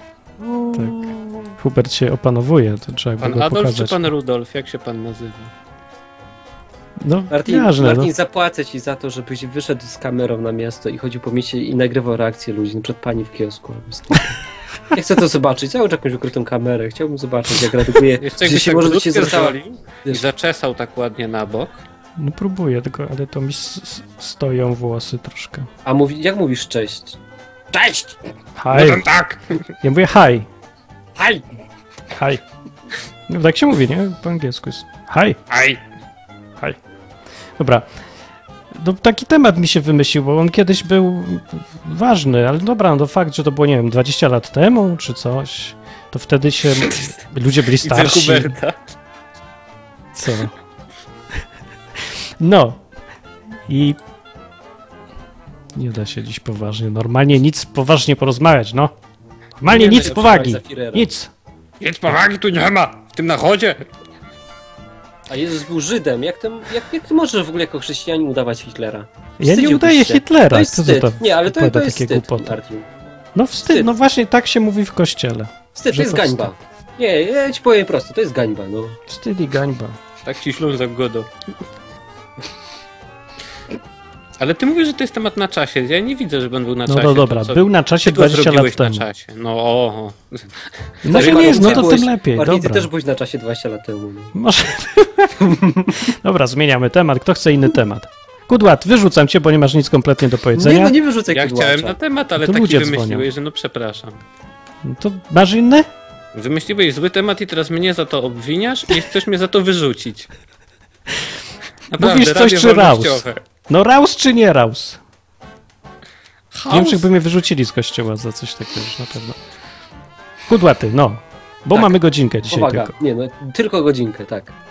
Tak. Hubert się opanowuje, to trzeba by Pan go Adolf czy pokazać. pan Rudolf? Jak się pan nazywa? No, Martin, nieważne, Martin zapłacę ci za to, żebyś wyszedł z kamerą na miasto i chodził po mieście i nagrywał reakcje ludzi, na przykład pani w kiosku. albo sklepie. Ja chcę to zobaczyć, ja mam jakąś ukrytą kamerę, chciałbym zobaczyć, jak reaguje, Jeszcze że jakby się tak może do brudkę ciebie zwracała. zrobił i zaczesał tak ładnie na bok. no. no próbuję, tylko, ale to mi s- s- stoją włosy troszkę. A mówi, jak mówisz cześć? Cześć! Haj, tak! ja mówię haj. Hej! Hi. No, tak się mówi, nie? Po angielsku jest. Hi. Aj! Dobra. No, taki temat mi się wymyślił, bo on kiedyś był ważny, ale dobra, no fakt, że to było, nie wiem, 20 lat temu czy coś, to wtedy się ludzie byli Widzę starsi. Huberta. Co? No. I nie da się dziś poważnie, normalnie nic poważnie porozmawiać, no. Normalnie no, nic powagi. Nic. Nic powagi tu nie ma! W tym nachodzie! A Jezus był Żydem, jak ty, jak, jak ty możesz w ogóle jako chrześcijanin udawać Hitlera? Ja nie Wstydziłbyś udaję się. Hitlera. To jest Co ty wstyd. tam? Nie, ale to, opowiada to jest takie wstyd, głupoty? Martin. No wstyd, Wstyd. no właśnie tak się mówi w kościele. Wstyd, Że to jest to gańba. Nie, ja ci powiem prosto, to jest gańba, no. Wstyd i gańba. Tak ci ślązak godo. Ale ty mówisz, że to jest temat na czasie. Ja nie widzę, żeby on był na No czasie. to dobra, co- był na czasie ty go 20 lat zrobiłeś temu. na czasie. No o. o. Może Tak, nie jest, no Martin, to byłeś- tym lepiej, Martin, ty dobra. też byłeś na czasie 20 lat temu. No. Może... dobra, zmieniamy temat, kto chce inny temat. Kudłat, wyrzucam cię, bo nie masz nic kompletnie do Nie, powiedzenia. no nie wyrzucaj Ja kudłacza. chciałem na temat, ale To taki ludzie wymyśliłeś, dzwonią. że no przepraszam. No To masz inny? Wymyśliłeś zły temat i teraz mnie za to obwiniasz i chcesz mnie za to wyrzucić. Mówisz coś, radio czy raus? wolnościowe. No raus czy nie raus? W Chaos. Niemczech by mnie wyrzucili z kościoła za coś takiego już na pewno. Kudłaty, no. Bo Tak. mamy godzinkę dzisiaj Uwaga, tylko. nie no, tylko godzinkę, tak.